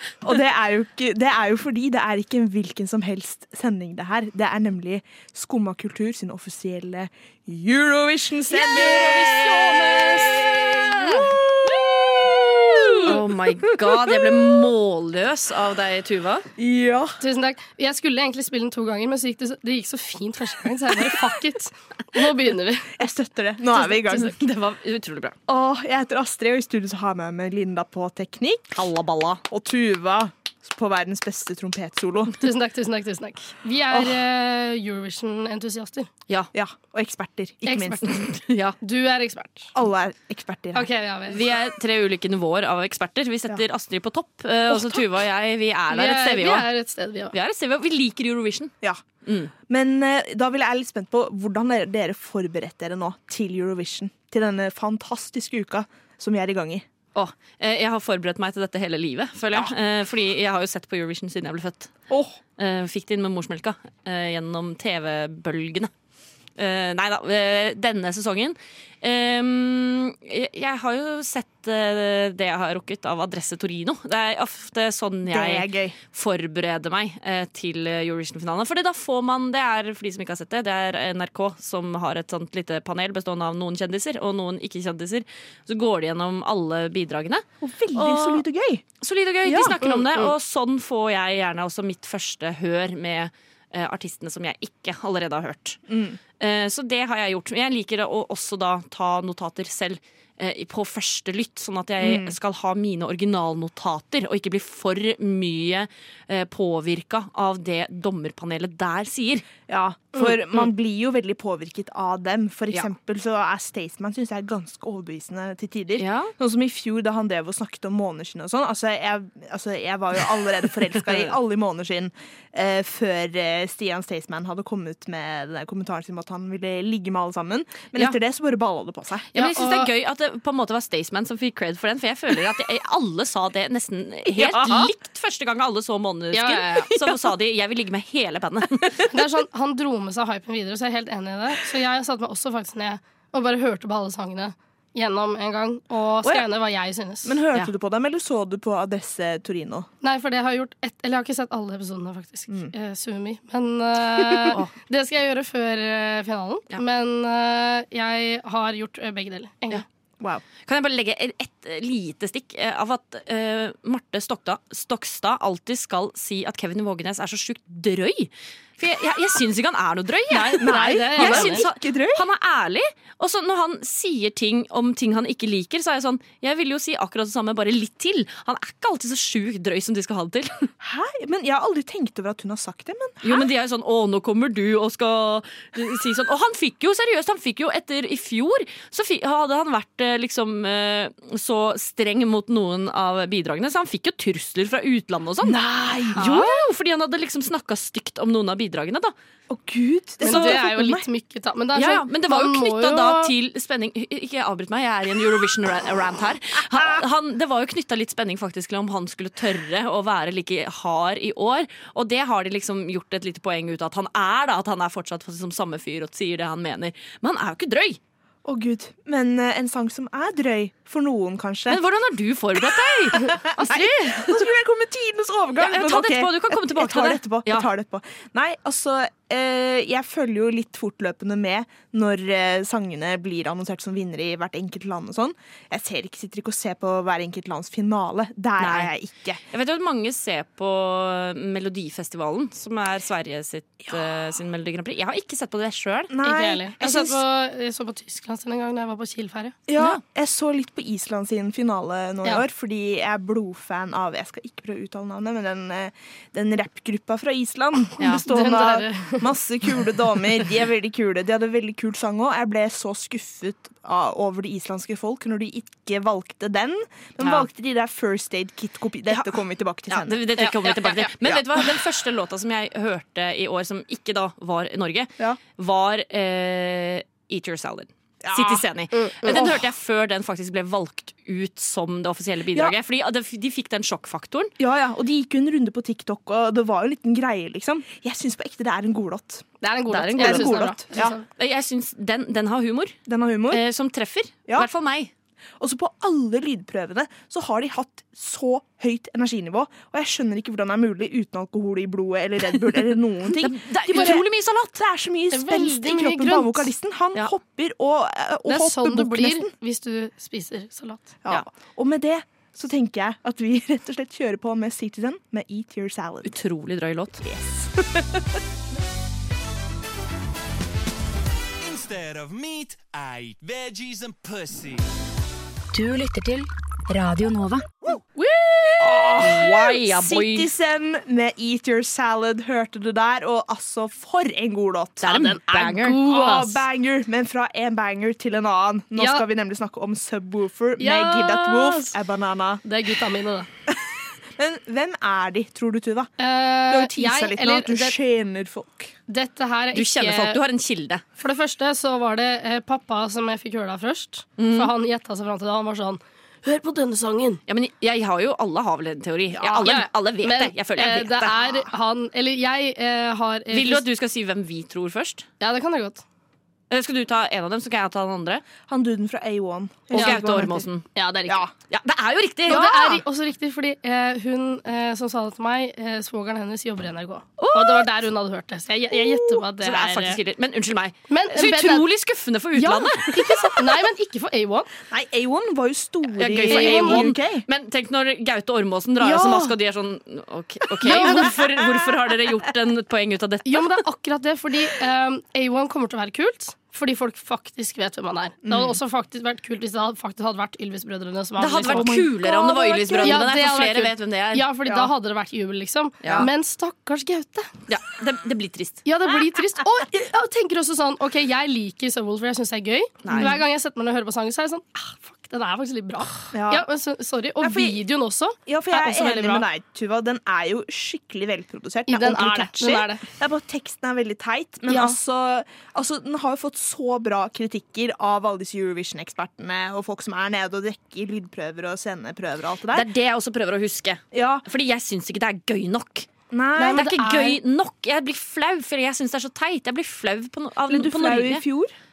Og det er jo, ikke, det er jo fordi det er ikke en hvilken som helst sending det her. Det er nemlig Skumma kultur sin offisielle Eurovision-sending! Oh my god, jeg ble målløs av deg, Tuva. Ja. Tusen takk. Jeg skulle egentlig spille den to ganger, men så gikk det, så, det gikk så fint første gang, så jeg bare fuck it. Nå begynner vi. Jeg støtter det. Nå er vi i gang. Tusen takk. Det var utrolig bra. Og jeg heter Astrid, og i studio så har jeg med meg Linda på teknikk. Og Tuva på verdens beste trompetsolo. Tusen takk, tusen takk. tusen takk Vi er eh, Eurovision-entusiaster. Ja. Ja, og eksperter, ikke minst. Eksperter. ja. Du er ekspert. Alle er eksperter her. OK, ja vel. Vi er tre ulike nivåer av eksperter. Vi setter Astrid på topp. eh, og så Tuva og jeg, vi er der et sted, vi vi òg. er et sted, vi òg. Vi er et sted, vi også. Vi liker Eurovision. Ja. Men eh, da vil jeg være litt spent på hvordan dere, dere forberedte dere nå til Eurovision. Til denne fantastiske uka som vi er i gang i. Å, eh, jeg har forberedt meg til dette hele livet, føler jeg. Eh, Fordi jeg har jo sett på Eurovision siden jeg ble født. Eh, Fikk det inn med morsmelka eh, gjennom TV-bølgene. Eh, Nei da, eh, denne sesongen. Eh, Jeg jeg har jo sett eh, det jeg har rukket av Adresse Torino. Det er ofte sånn Det er jeg gøy. forberede meg eh, til Eurovision-finalen. Fordi da får man, det er for de som ikke har sett det, det er NRK som har et sånt lite panel bestående av noen kjendiser og noen ikke-kjendiser. Så går de gjennom alle bidragene. Og veldig Og- solid og gøy. Solid og gøy, Ja. de snakker om det. Og sånn får jeg gjerne også mitt første hør med eh, artistene som jeg ikke allerede har hørt. Eh, så det har jeg gjort. Men Jeg liker å også da ta notater selv eh, i- på første lytt, sånn at jeg skal ha mine originalnotater og ikke bli for mye uh, påvirka av det dommerpanelet der sier. Ja, for man blir jo veldig påvirket av dem. For Mm, Ja. eksempel så er Staysman synes jeg er ganske overbevisende til tider. Ja. Sånn som i fjor da han drev og snakket om måneskinn og sånn. Altså, jeg, altså, jeg var jo allerede forelska i alle i måneskinn eh, før eh, Stian Staysman hadde kommet med den der kommentaren sin om at han ville ligge med alle sammen. Men Ja. etter det så bare balla det på seg. Ja, men jeg Ja, synes og- Det er gøy at det på en måte var Staysman som fikk cred for den. For jeg føler at jeg, alle sa det nesten helt Ja. likt første gang alle så Måneskin. Ja, ja, ja. Så sa de 'jeg vil ligge med hele bandet'. Det er sånn, Han dro med seg hypen videre, så jeg er helt enig i det. Så jeg satte meg også faktisk ned og bare hørte på alle sangene gjennom en gang og skrev ned hva jeg synes. Men hørte Ja. du på dem, eller så du på Adresse Torino? Nei, for det har jeg gjort ett Eller jeg har ikke sett alle episodene, faktisk. Eh, Sumi. Men eh, Åh. det skal jeg gjøre før eh, finalen. Ja. Men eh, jeg har gjort eh, begge deler. egentlig. Wow. Kan jeg bare legge et, et lite stikk eh, av at eh, Marte Stokta, Stokstad alltid skal si at Kevin Vågenes er så sjukt drøy? For jeg, jeg, jeg syns ikke han er noe drøy. Jeg. nei, det er jeg jeg enig i. syns han, Ikke drøy? han er ærlig. Og så når han sier ting om ting han ikke liker, så er jeg sånn Jeg ville jo si akkurat det samme, bare litt til. Han er ikke alltid så sjukt drøy som de skal ha det til. Hæ? Men Jeg har aldri tenkt over at hun har sagt det. Men Jo, men de er jo sånn 'Å, nå kommer du og skal si sånn'. Og han fikk jo, seriøst, han fikk jo etter i fjor Så fi- hadde han vært eh, liksom eh, så streng mot noen av bidragene, så han fikk jo trusler fra utlandet og sånn. nei! Jo, jo, fordi han hadde liksom snakka stygt om noen av bidragene, da. Å, gud! Det Men skal det jeg er få jo med meg. litt mykket, da. Men det, er Ja, ja, sånn, men det var Altså, jo man må knytta da til spenning Ikke avbryt meg, jeg er i en Eurovision-rant her. Han, han, det var jo knytta litt spenning faktisk til om han skulle tørre å være like hard i år. Og det har de liksom gjort et lite poeng ut av at han er, da. At han er fortsatt som samme fyr og sier det han mener. Men han er jo ikke drøy. Å gud, Men eh, en sang som er drøy, for noen kanskje. Men hvordan har du forberedt deg? Astrid? Nå skulle jeg komme med tidenes overgang! Ja, men ta ok. det etterpå, du kan komme tilbake jeg tar til det det. etterpå. Ja. Jeg tar det etterpå. Nei, altså eh, Jeg følger jo litt fortløpende med når eh, sangene blir annonsert som vinnere i hvert enkelt land og sånn. Jeg ser ikke, sitter ikke og ser på hver enkelt lands finale. Der Nei. er jeg ikke. Jeg vet jo at mange ser på Melodifestivalen, som er Sverige sitt, eh, sin Melodi Grand Prix. Jeg har ikke sett på det sjøl. Nei, altså, Ikke heller. Jeg, jeg så syns- på, jeg så på Tyskland sin en gang da jeg var på Kiel-ferie. Ja, jeg så litt på Island sin finale nå i Ja. år, fordi jeg er blodfan av Jeg skal ikke prøve å uttale navnet, men den, eh, den rappgruppa fra Island. Ja, bestående den av masse kule damer. De er veldig kule. De hadde veldig kul sang òg. Jeg ble så skuffet av, over det islandske folk når de ikke valgte den, men Ja. valgte de der First Aid Kit-kopi. Dette kommer vi tilbake til Ja, senere. det, dette kommer vi Ja, ja, tilbake ja, til. Men vet du hva, den første låta som jeg hørte i år, som ikke da var i Norge, Ja. var eh, Eat Your Salad. Ja. City Seni. Men Den hørte jeg før den faktisk ble valgt ut som det offisielle bidraget. Fordi det- de fikk den sjokkfaktoren. Ja, ja, og De gikk jo en runde på TikTok, og det var jo en liten greie, liksom. Jeg syns på ekte det er en godlåt. Det er en god Det er en god låt. Jeg synes den er låt. Eh, bra. Ja. Jeg synes den Jeg synes den, den har humor, Den har humor. eh, som treffer. I Ja. hvert fall meg. Og så på alle lydprøvene så har de hatt så høyt energinivå, og jeg skjønner ikke hvordan det er mulig uten alkohol i blodet eller Red Bull eller noen ting. Det er utrolig mye salat! Det er så mye Det er spenst i veldig mye kroppen på grønt. vokalisten. Han Ja. hopper og, eh, og Det er hopper sånn det bukk blir nesten. hvis du spiser salat. Ja. Ja. Og med det så tenker jeg at vi rett og slett kjører på med Citizen med Eat Your Salad. Utrolig drøy låt. Instead of meat, I eat veggies and pussy. Du lytter til Radio Nova. Waia, boy. Citizen med Eat Your Salad hørte du der, og altså for en god låt. Det er en den er banger. god, Å, ass. banger, men fra en banger til en annen. Nå Ja. skal vi nemlig snakke om subwoofer med Yes. Give That Woof a Banana. Det er gutta mine, da. Men hvem er de, tror du, Tuva? Du Eh, har jo teasa jeg- litt nå eller at du det- kjenner folk. Dette her er Du kjenner ikke- folk, du har en kilde. For det første så var det eh, pappa som jeg fikk høre det av først. Mm. For han gjetta seg fram til det. Han var sånn Hør på denne sangen! Ja, men jeg har jo, Alle har vel en teori. Jeg, alle, Ja, ja. alle vet Men, det. Jeg føler jeg eh, vet det. det. er han Eller jeg eh, har eh, Vil du at du skal si hvem vi tror først? Ja, det kan jeg godt. Eh, Skal du ta en av dem, så kan jeg ta den andre? Han duden fra A1. Og Jeg husker ikke Gaute hva han heter. Ormåsen. Ja, det er Ja. Ja, det er jo riktig! Og det er i- også riktig, fordi eh, hun eh, som sa det til meg, eh, svogeren hennes jobber i NRK. Og det var der hun hadde hørt det. Så jeg, jeg gjetter på at det, så det er faktisk eh, riktig. Men unnskyld meg. Men- så men- utrolig skuffende for ja, utlandet! ikke sant? Nei, men ikke for A1. Nei, A1 var jo store Ja, gøy for i A1. UK. Men tenk når Gaute Ormåsen drar av Ja. seg maska, og de er sånn OK, ok, hvorfor, hvorfor har dere gjort en poeng ut av dette? Jo, men det er akkurat det, fordi ehm, A1 kommer til å være kult. Fordi folk faktisk vet hvem han er. Det Mm. hadde også faktisk vært kult hvis det hadde, faktisk hadde vært Ylvis-brødrene. som Det hadde hadde liksom- vært kulere om det var Ylvis-brødrene. Ja, der, for det hadde vært flere kult. vet hvem Oh det er. Ja, fordi da hadde det vært jubel, liksom. Ja. Men stakkars Gaute. Ja, det, det blir trist. Ja, det blir trist. Og jeg tenker også sånn OK, jeg liker Subwoolfer, jeg syns det er gøy. Nei. Hver gang jeg setter meg ned og hører på sangen, så er jeg sånn ah, Fuck, den er faktisk litt bra. Ja. Ja, men så- sorry. Og Ja, fordi- videoen også. Ja, for er jeg også er veldig enig bra. med deg, Tuva. Den er jo skikkelig velprodusert. Den, Den er ordentlig er det, catchy. den er det. Det er bare at teksten er veldig teit. Men Ja. altså, altså, den har jo fått så bra kritikker av alle disse Eurovision-ekspertene og folk som er nede og dekker lydprøver og sceneprøver og alt det Det der. er det jeg også prøver å huske. Ja, Fordi jeg syns ikke det er gøy nok. nei, det men er det ikke er- gøy nok. Jeg blir flau, for jeg syns det er så teit. Jeg blir flau på, no av, Ble du på flau i Norge. fjor?